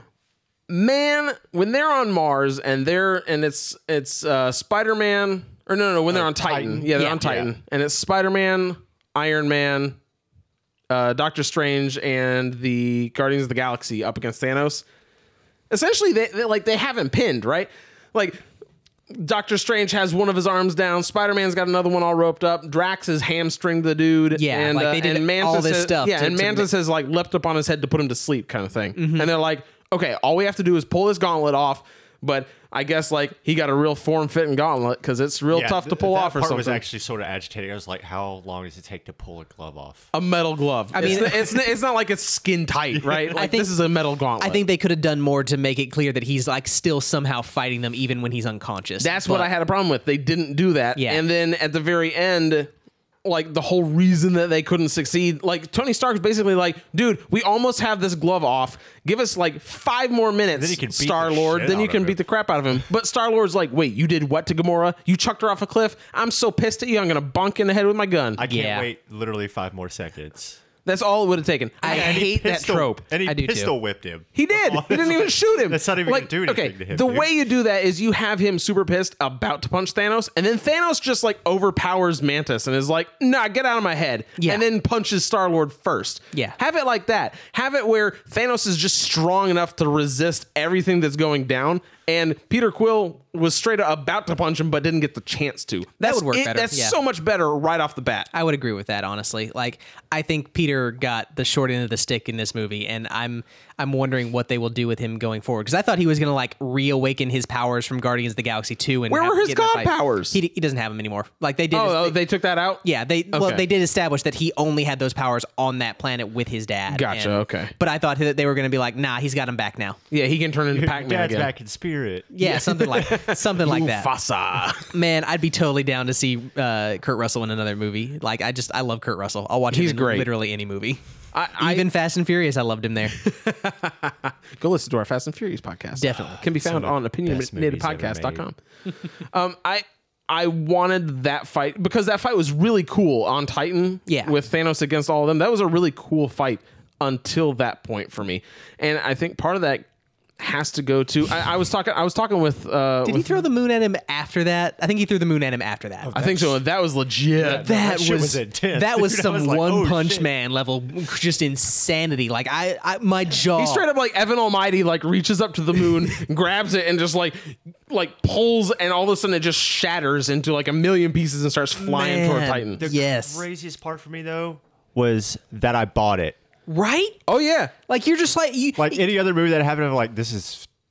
man, when they're on Mars and they're and it's it's uh, Spider Man or no no no when they're on Uh, Titan, Titan. yeah they're Yeah. on Titan and it's Spider Man, Iron Man, uh, Doctor Strange and the Guardians of the Galaxy up against Thanos. Essentially, they, they like they haven't pinned right, like. Doctor Strange has one of his arms down. Spider Man's got another one all roped up. Drax has hamstringed the dude. Yeah, and, like, uh, they did and all Mantis this has- stuff Yeah, to- Mm-hmm. and to Mantis has like leapt up on his head to put him to sleep, kind of thing. And they're like, okay, all we have to do is pull this gauntlet off. But I guess like he got a real form fitting gauntlet because it's real tough to pull that off or part something. was actually sort of agitating. I was like, how long does it take to pull a glove off? a metal glove. I mean, mean- it's, it's it's not like it's skin tight, right? Like think- this is a metal gauntlet. I think they could have done more to make it clear that he's like still somehow fighting them even when he's unconscious. That's what I had a problem with. They didn't do that. Yeah. And then at the very end, like the whole reason that they couldn't succeed, like Tony Stark's basically like, dude, we almost have this glove off. Give us like five more minutes, then you can beat the Star Lord. shit Then you out can of beat him." the crap out of him. But Star Lord's like, wait, you did what to Gamora? You chucked her off a cliff? I'm so pissed at you. I'm gonna bonk in the head with my gun. I can't Yeah. wait literally five more seconds. That's all it would have taken. I, And he hate that Pistol- trope. And he I do too. pistol whipped him. He did. He didn't even shoot him. That's not even gonna do anything to him, The dude. way you do that is you have him super pissed, about to punch Thanos, and then Thanos just like overpowers Mantis and is like, "Nah, get out of my head," Yeah. and then punches Star Lord first. Yeah. have it like that. Have it where Thanos is just strong enough to resist everything that's going down, and Peter Quill was straight up about to punch him but didn't get the chance to. That's would work it. better, That's yeah. so much better right off the bat. I would agree with that honestly. Like I think Peter got the short end of the stick in this movie and I'm I'm wondering what they will do with him going forward cuz I thought he was going to like reawaken his powers from Guardians of the Galaxy 2 and Where have- were his get in a god fight. powers? He, he doesn't have them anymore. Like they did his- oh, oh, they took that out. Yeah, they well Okay. they did establish that he only had those powers on that planet with his dad. Gotcha, okay. But I thought that they were going to be like, "Nah, he's got him back now." yeah, he can turn into Your Pac-Man dad's again. back in spirit. Yeah, something like something like that. Mufasa. Man, I'd be totally down to see uh, Kurt Russell in another movie. Like, I just I love Kurt Russell. I'll watch He's him in great. literally any movie. I, I Even Fast and Furious, I loved him there. go listen to our Fast and Furious podcast. Definitely. Can be found of the on best movies ever opinionatedpodcast.com. um, I I wanted that fight because that fight was really cool on Titan Yeah. with Thanos against all of them. That was a really cool fight until that point for me. And I think part of that has to go to I, I was talking I was talking with uh Did he with- throw the moon at him after that? I think he threw the moon at him after that. I think so. and That was legit. that That shit was intense, That was dude. I some was like, one "Oh, punch shit." man level, just insanity. Like I, I my jaw. He straight up like Evan Almighty like reaches up to the moon, grabs it, and just like like pulls, and all of a sudden it just shatters into like a million pieces and starts flying toward Man. Titan. The- Yes. Craziest part for me though was that I bought it. right? oh yeah, Like you're just like you. Like any other movie that happened, I'm like, this is